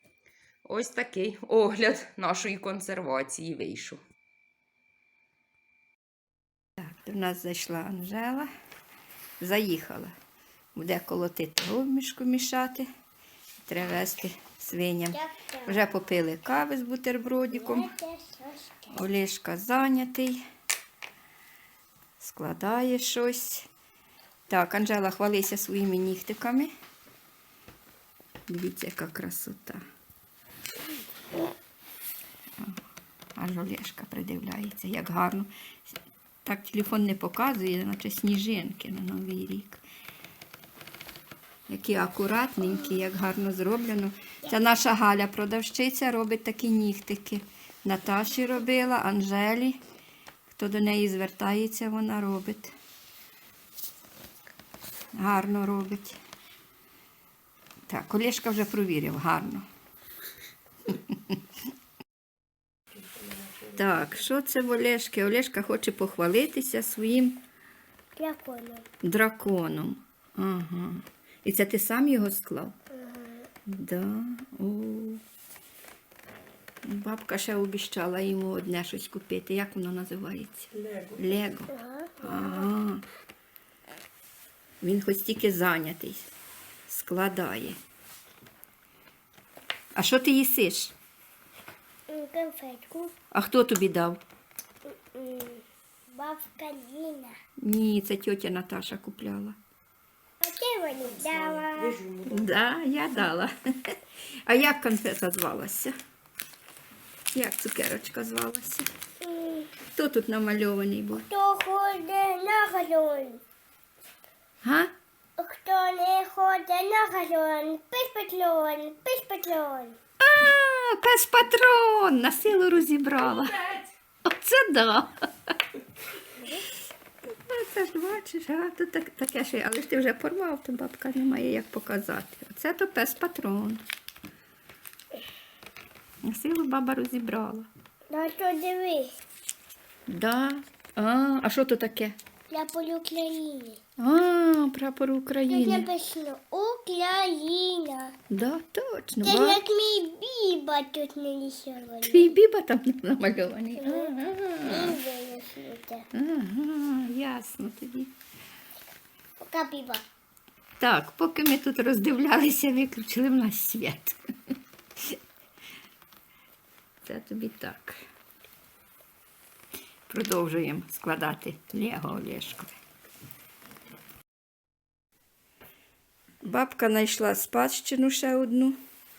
Ось такий огляд нашої консервації вийшов. Так, до нас зайшла Анжела, заїхала. Буде колотити говмішку мішати. Треба вести свиням. Вже попили кави з бутербродиком. Олешка зайнятий. Складає щось. Так, Анжела, хвалися своїми нігтиками. Дивіться, яка красота. Аж Олешка придивляється, як гарно. Так телефон не показує, наче сніжинки на Новий рік. Які акуратненькі, як гарно зроблено. Це наша Галя, продавщиця, робить такі нігтики. Наташі робила, Анжелі. Хто до неї звертається, вона робить. Гарно робить. Так, Олешка вже провірив, гарно. Так, що це в Олешки? Олешка хоче похвалитися своїм понял. драконом. Ага. І це ти сам його склав? Да. О. Бабка ще обіщала йому одне щось купити. Як воно називається? Лего. Лего. Ага. Він хоч тільки зайнятий. Складає. А що ти їсиш? Конфетку. А хто тобі дав? Бабка Ліна. Ні, це тьотя Наташа купляла. А ти дала? Да, я дала. А як конфета звалася? Як цукерочка звалася? Хто тут намальований був? Хто ходить на газон? Га? Хто не ходить на газон? Пись патрон, пись патрон. А, пес патрон на силу розібрала. Оце да. Це ж бачиш, а тут так, таке ще, але ж ти вже порвав, то бабка немає як показати. Оце то пес патрон. На силу баба розібрала. Да, то дивись? Да. А, а що то таке? Я України. Україні. А, прапор Тут України. написано Україна. Да, точно. Це як мій біба тут нарисований. Твій біба там намальований. Ага. Ага, ясно тоді. Пока біба. Так, поки ми тут роздивлялися, виключили в нас світ. Це тобі так. Продовжуємо складати Лего Олешкове. Бабка знайшла спадщину ще одну